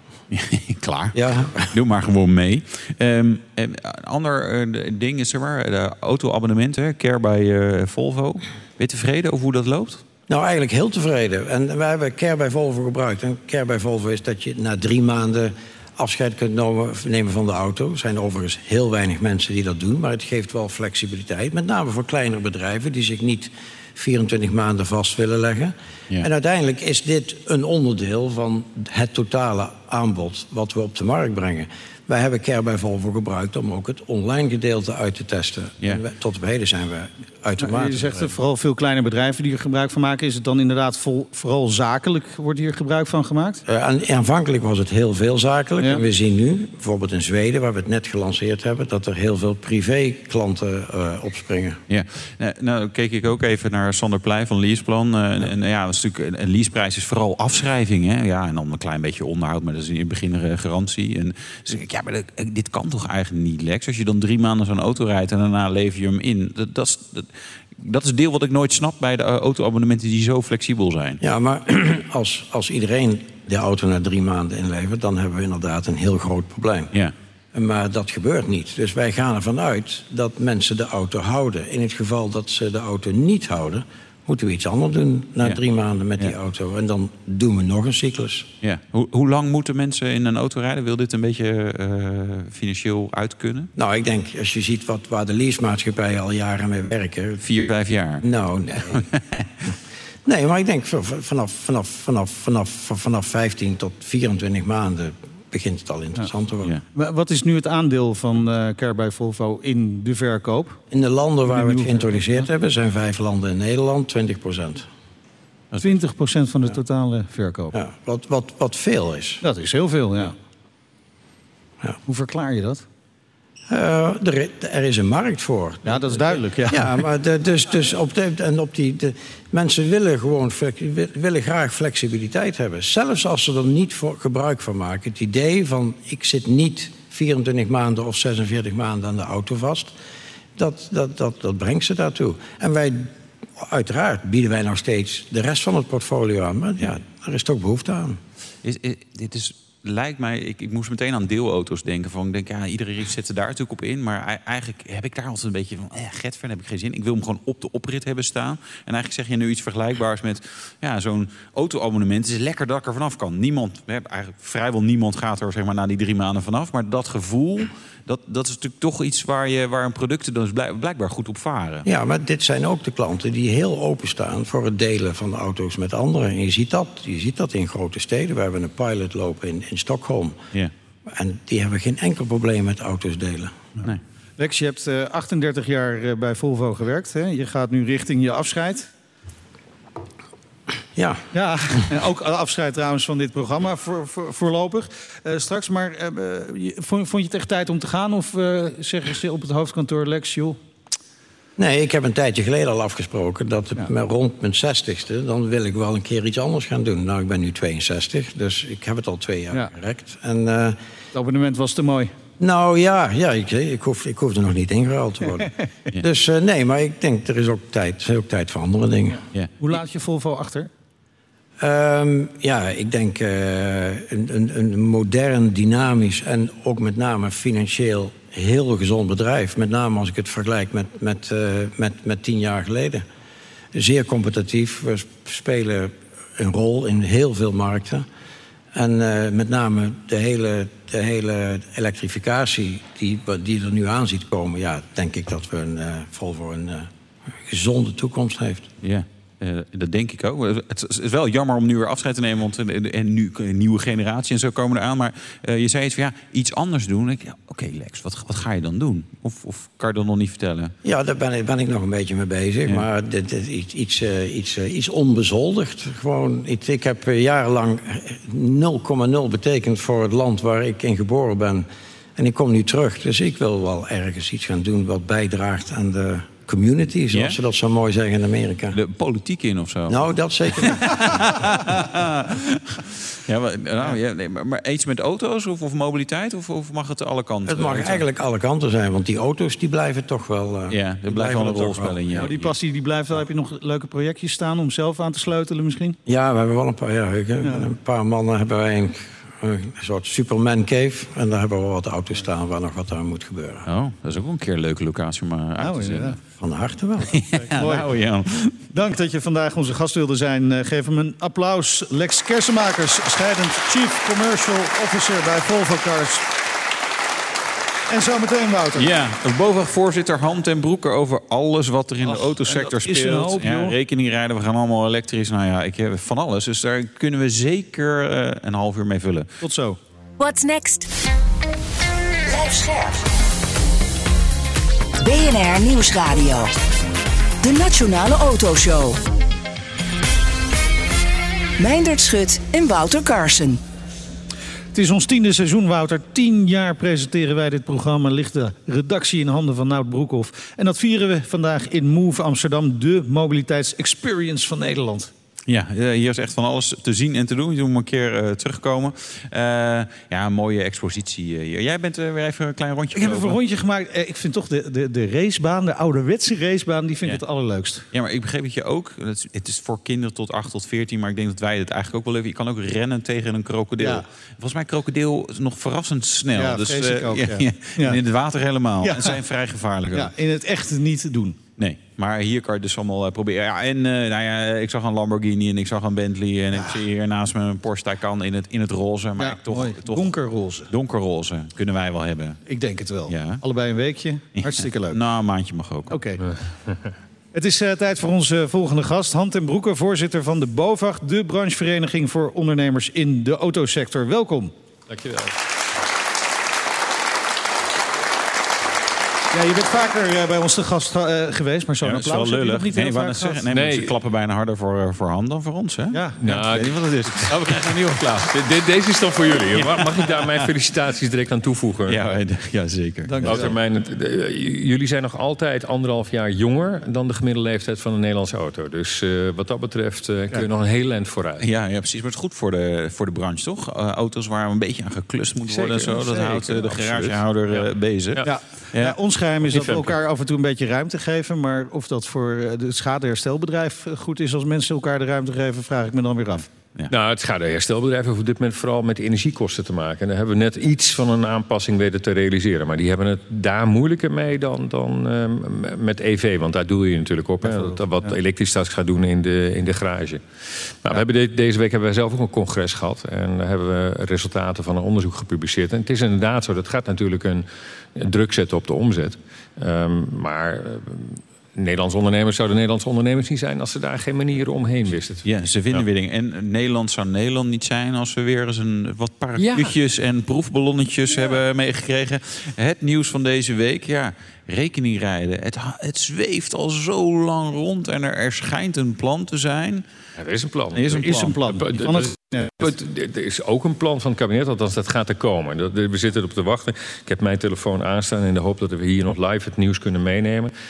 klaar. Ja. Doe maar gewoon mee. Um, een ander uh, ding is er maar, de auto-abonnementen, care bij uh, Volvo. Ben je tevreden over hoe dat loopt? Nou, eigenlijk heel tevreden. En wij hebben Care bij Volvo gebruikt. En Care bij Volvo is dat je na drie maanden afscheid kunt nemen van de auto. Er zijn overigens heel weinig mensen die dat doen, maar het geeft wel flexibiliteit. Met name voor kleinere bedrijven die zich niet 24 maanden vast willen leggen. En uiteindelijk is dit een onderdeel van het totale aanbod wat we op de markt brengen. Wij hebben Care bij Volvo gebruikt om ook het online gedeelte uit te testen. Ja. tot op heden zijn we uitermate... je zegt vooral veel kleine bedrijven die er gebruik van maken. Is het dan inderdaad vol, vooral zakelijk wordt hier gebruik van gemaakt? Uh, aanvankelijk was het heel veel zakelijk. En we zien nu, bijvoorbeeld in Zweden, waar we het net gelanceerd hebben... dat er heel veel privé-klanten uh, opspringen. Ja, nou, nou, keek ik ook even naar Sander Pleij van Leaseplan. Uh, ja. En ja, dat is natuurlijk, een leaseprijs is vooral afschrijving. Hè? Ja, en dan een klein beetje onderhoud, maar dat is in het begin een garantie. En dus ja, maar dit kan toch eigenlijk niet, Lex? Als je dan drie maanden zo'n auto rijdt en daarna lever je hem in. Dat, dat, dat, dat is het deel wat ik nooit snap bij de eh, auto-abonnementen die zo flexibel zijn. Ja, maar als, als iedereen de auto na drie maanden inlevert... dan hebben we inderdaad een heel groot probleem. Ja. Maar dat gebeurt niet. Dus wij gaan ervan uit dat mensen de auto houden. In het geval dat ze de auto niet houden moeten we iets anders doen na drie maanden met die auto. En dan doen we nog een cyclus. Ja. Hoe, hoe lang moeten mensen in een auto rijden? Wil dit een beetje uh, financieel uitkunnen? Nou, ik denk, als je ziet wat, waar de leasemaatschappijen al jaren mee werken... Vier, vijf jaar? Nou, nee. nee, maar ik denk vanaf, vanaf, vanaf, vanaf, vanaf 15 tot 24 maanden begint het al interessant te worden. Wat is nu het aandeel van uh, Care bij Volvo in de verkoop? In de landen waar we het geïntroduceerd hebben, zijn vijf landen in Nederland, 20 procent. 20 procent van de totale verkoop? Ja, wat, wat, wat veel is. Dat is heel veel, ja. ja. Hoe verklaar je dat? Uh, er, er, is een markt voor. Ja, dat is duidelijk. Ja, ja maar de, dus, dus op, de, en op die, de, mensen willen gewoon willen graag flexibiliteit hebben. Zelfs als ze er niet voor gebruik van maken. Het idee van ik zit niet 24 maanden of 46 maanden aan de auto vast. Dat, dat, dat, dat brengt ze daartoe. En wij, uiteraard, bieden wij nog steeds de rest van het portfolio aan. Maar ja, er is toch behoefte aan. Is, is, dit is lijkt mij, ik, ik moest meteen aan deelauto's denken. Van, ik denk, ja, iedere zet ze daar natuurlijk op in. Maar eigenlijk heb ik daar altijd een beetje van, eh, Getver, heb ik geen zin. Ik wil hem gewoon op de oprit hebben staan. En eigenlijk zeg je nu iets vergelijkbaars met, ja, zo'n auto-abonnement. Het is lekker dat ik er vanaf kan. Niemand, eigenlijk vrijwel niemand gaat er zeg maar na die drie maanden vanaf. Maar dat gevoel dat, dat is natuurlijk toch iets waar, je, waar een producten dus blijkbaar goed op varen. Ja, maar dit zijn ook de klanten die heel openstaan voor het delen van de auto's met anderen. En je ziet dat, je ziet dat in grote steden. We hebben een pilot lopen in, in Stockholm. Ja. En die hebben geen enkel probleem met auto's delen. Nee. Lex, je hebt uh, eh, 38 jaar uh, bij Volvo gewerkt. Hè? Je gaat nu richting je afscheid. Ja. Ja, en ook afscheid trouwens van dit programma voor, voor, voorlopig. Uh, straks, maar uh, vond, vond, je het echt tijd om te gaan? Of uh, zeggen ze op het hoofdkantoor, Lex, joh... Nee, ik heb een tijdje geleden al afgesproken dat ja. rond mijn 60ste... dan wil ik wel een keer iets anders gaan doen. Nou, ik ben nu 62, dus ik heb het al twee jaar ja. gerekt. En, het abonnement was te mooi. Nou ja, ja ik, ik, hoef, ik hoef er nog niet ingehaald te worden. Dus uh, nee, maar ik denk er is ook tijd, er is ook tijd voor andere dingen. Ja. Hoe laat je Volvo achter? Um, ja, ik denk uh, een, een, een, modern, dynamisch en ook met name financieel heel gezond bedrijf. Met name als ik het vergelijk met, met, uh, met, met tien jaar geleden. Zeer competitief. We spelen een rol in heel veel markten. En uh, met name de hele, de hele elektrificatie die, die er nu aan ziet komen... ja, denk ik dat we een, Volvo een gezonde toekomst heeft. Ja. Uh, dat denk ik ook. Het is wel jammer om nu weer afscheid te nemen, want en nu een nieuwe generatie en zo komen eraan. Maar uh, je zei iets van ja, iets anders doen. Ja, Oké, okay, Lex, wat, wat ga je dan doen? Of, of kan je dat nog niet vertellen? Ja, daar ben ik, ben ik nog een beetje mee bezig. Ja. Maar dit, dit, iets, iets, uh, iets, iets onbezoldigd. Gewoon, ik, ik heb jarenlang 0,0 betekend voor het land waar ik in geboren ben. En ik kom nu terug. Dus ik wil wel ergens iets gaan doen wat bijdraagt aan de community, zoals Ja? ze dat zo mooi zeggen in Amerika. De politiek in of zo? Nou, dat zeker niet. ja, maar, nou, ja, nee, maar, maar iets met auto's of, of mobiliteit? Of, of mag het alle kanten? Het mag eigenlijk alle kanten zijn, want die auto's die blijven toch wel... eh, Ja, er die blijft wel een rol spelen in. Nou, die passie die blijft wel. Heb je nog leuke projectjes staan om zelf aan te sleutelen misschien? Ja, we hebben wel een paar, ja, ik- een paar mannen hebben wij een, een soort Superman cave. En daar hebben we wat auto's staan waar nog wat aan moet gebeuren. Oh, dat is ook een keer een leuke locatie om uh, uit Nou, te zetten. Van harte wel. Ja, Mooi. nou, Jan. Dank dat je vandaag onze gast wilde zijn. Eh, geef hem een applaus. Lex Kersenmakers, scheidend Chief Commercial Officer bij Volvo Cars. En zo meteen, Wouter. Ja, BOVAG voorzitter Han ten Broeke over alles wat er in de autosector en dat is een speelt. hoop, ja, rekening rijden, we gaan allemaal elektrisch. Nou ja, ik heb van alles. Dus daar kunnen we zeker eh, een half uur mee vullen. Tot zo. What's next? Blijf scherp. BNR Nieuwsradio. De Nationale Autoshow. Meindert Schut en Wouter Carson. Het is ons tiende seizoen, Wouter. Tien jaar presenteren wij dit programma. Ligt de redactie in handen van Nout Broekhoff. En dat vieren we vandaag in Move Amsterdam. De mobiliteitsexperience van Nederland. Ja, eh, hier is echt van alles te zien en te doen. Je moet een keer eh, terugkomen. Eh, ja, mooie expositie hier. Jij bent weer even een klein rondje Ik heb even een rondje gemaakt. Ik vind toch de, de, de racebaan, de ouderwetse racebaan, die vind ik Ja. het allerleukst. Ja, maar ik begreep dat je ook... Het is, het is voor kinderen tot 8 tot 14, maar ik denk dat wij het eigenlijk ook wel leuk Je kan ook rennen tegen een krokodil. Ja. Volgens mij krokodil is nog verrassend snel. Ja, dus ook, ja, in het water helemaal. Ja. En zijn vrij gevaarlijk. Ja, in het echt niet doen. Nee, maar hier kan je dus allemaal eh, proberen. Ja, en eh, nou ja, ik zag een Lamborghini en ik zag een Bentley. En ik zie hier naast me een Porsche Taycan in het, in het roze. Maar Ja, ik toch, toch Donkerroze. donkerroze kunnen wij wel hebben. Ik denk het wel. Ja. Allebei een weekje. Hartstikke leuk. Nou, een maandje mag ook. Oké. Het is eh, tijd voor onze volgende gast. Han ten Broeke, voorzitter van de BOVAG... de branchevereniging voor ondernemers in de autosector. Welkom. Dankjewel. Ja, je bent vaker eh, bij ons te gast eh, geweest, maar zo'n Ja, dat is applaus wel heb je nog lullig. niet Nee, vaak zeggen, gehad. nee, ze klappen bijna harder voor, eh, voor Han dan voor ons, hè? Ja. Nou, ik weet niet wat het is. Oh, we krijgen een nieuwe applaus. de- de- deze is dan voor jullie. Mag, mag ik daar mijn felicitaties direct aan toevoegen? Ja, ja, zeker. Dank je Wouter, wel. mijn, de- de- jullie zijn nog altijd anderhalf jaar jonger dan de gemiddelde leeftijd van een Nederlandse auto. Dus eh, wat dat betreft eh, kun je nog een heel eind vooruit. Ja, ja, precies. Maar het is goed voor de, voor de branche, toch? Auto's waar een beetje aan geklust moet worden en Zeker, zo. Dat zeker, houdt de garagehouder eh, Ja. bezig. Ja. Ja. Ja. Ja, ons geheim is dat we elkaar af en toe een beetje ruimte geven. Maar of dat voor eh, het schadeherstelbedrijf eh, goed is als mensen elkaar de ruimte geven, vraag ik me dan weer af. Nou, het schadeherstelbedrijf heeft op dit moment vooral met energiekosten te maken. En daar hebben we net iets van een aanpassing weten te realiseren. Maar die hebben het daar moeilijker mee dan, dan ehm, met EV. Want daar doe je natuurlijk op. Hè, dat, wat elektrisch straks gaat doen in de, in de garage. Nou, we hebben de- deze week hebben wij zelf ook een congres gehad. En daar hebben we resultaten van een onderzoek gepubliceerd. En het is inderdaad zo, dat gaat natuurlijk een, een druk zetten op de omzet. Ehm, maar... eh, Nederlandse ondernemers zouden Nederlandse ondernemers niet zijn als ze daar geen manieren omheen wisten. Ja, ze vinden weer dingen. En Nederland zou Nederland niet zijn als we weer eens een wat parapluutjes en proefballonnetjes hebben meegekregen. Het nieuws van deze week, ja, rekening rijden. Het, het zweeft al zo lang rond en er, er schijnt een plan te zijn. Ja, er is een plan. Er is een Er is een plan. Eh, Er is ook een plan van het kabinet, althans dat gaat er komen. We zitten erop te wachten. Ik heb mijn telefoon aanstaan in de hoop dat we hier nog live het nieuws kunnen meenemen.